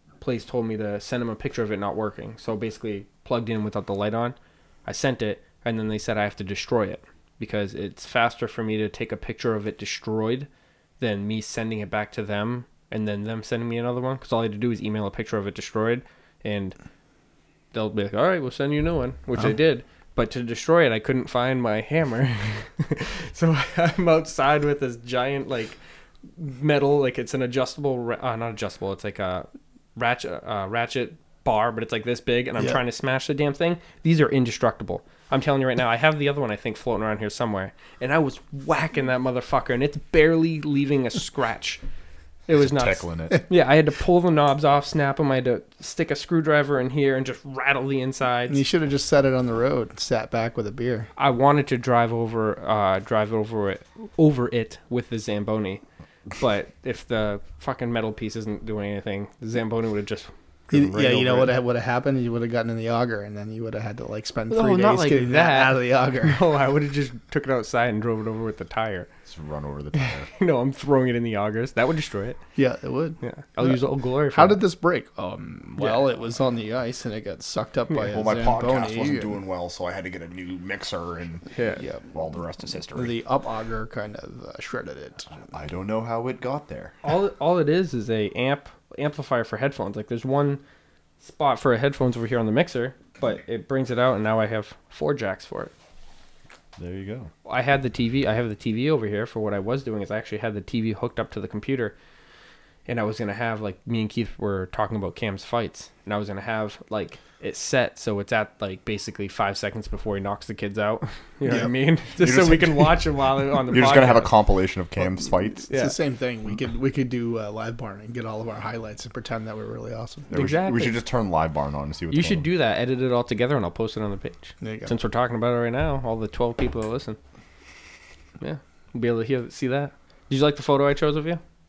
place told me to send them a picture of it not working. So basically, plugged in without the light on. I sent it, and then they said I have to destroy it because it's faster for me to take a picture of it destroyed than me sending it back to them and then them sending me another one. Because all I had to do is email a picture of it destroyed, and they'll be like, "All right, we'll send you a new one," which Oh. they did. But to destroy it, I couldn't find my hammer. So I'm outside with this giant like metal, like it's an adjustable, ra- uh, not adjustable. It's like a ratchet, uh, ratchet bar, but it's like this big, and I'm Yeah. trying to smash the damn thing. These are indestructible. I'm telling you right now. I have the other one, I think, floating around here somewhere, and I was whacking that motherfucker, and it's barely leaving a scratch. It was nuts. Tackling it. Yeah, I had to pull the knobs off, snap them. I had to stick a screwdriver in here and just rattle the insides. And you should have just set it on the road, sat back with a beer. I wanted to drive over, uh, drive over it, over it with the zamboni, but if the fucking metal piece isn't doing anything, the zamboni would have just. You, driven right yeah, you know over what it. would have happened? You would have gotten in the auger, and then you would have had to like spend No, three not days like getting that. that. out of the auger. No, oh, I would have just took it outside and drove it over with the tire. Just run over the tire. No, I'm throwing it in the augers. That would destroy it. yeah, it would. Yeah, I'll Yeah. use old glory. For Uh, How that. did this break? Um, well, it was on the ice and it got sucked up by well, a my podcast Zamboni wasn't and- doing well, so I had to get a new mixer, and Yeah. Yep. all the rest is history. The up auger kind of uh, shredded it. I don't know how it got there. all all it is is a amp amplifier for headphones. Like there's one spot for headphones over here on the mixer, but it brings it out, and now I have four jacks for it. There you go. I had the TV. I have the TV over here for what I was doing is I actually had the TV hooked up to the computer, and I was gonna have like me and Keith were talking about Cam's fights, and I was gonna have like it set so it's at like basically five seconds before he knocks the kids out. You know what I Yep. mean? Just so just- we can watch him while on the. You're just gonna have a podcast. Uh, compilation of Cam's fights. Yeah. It's the same thing. We could we could do uh, live barn and get all of our highlights and pretend that we're really awesome. Yeah, we should- We Exactly. should, just turn Live Barn on and see what You should do that. Edit it all together, and I'll post it on the page. There you go. Since we're talking about it right now, all the twelve people that listen, yeah, will be able to hear see that. Did you like the photo I chose of you?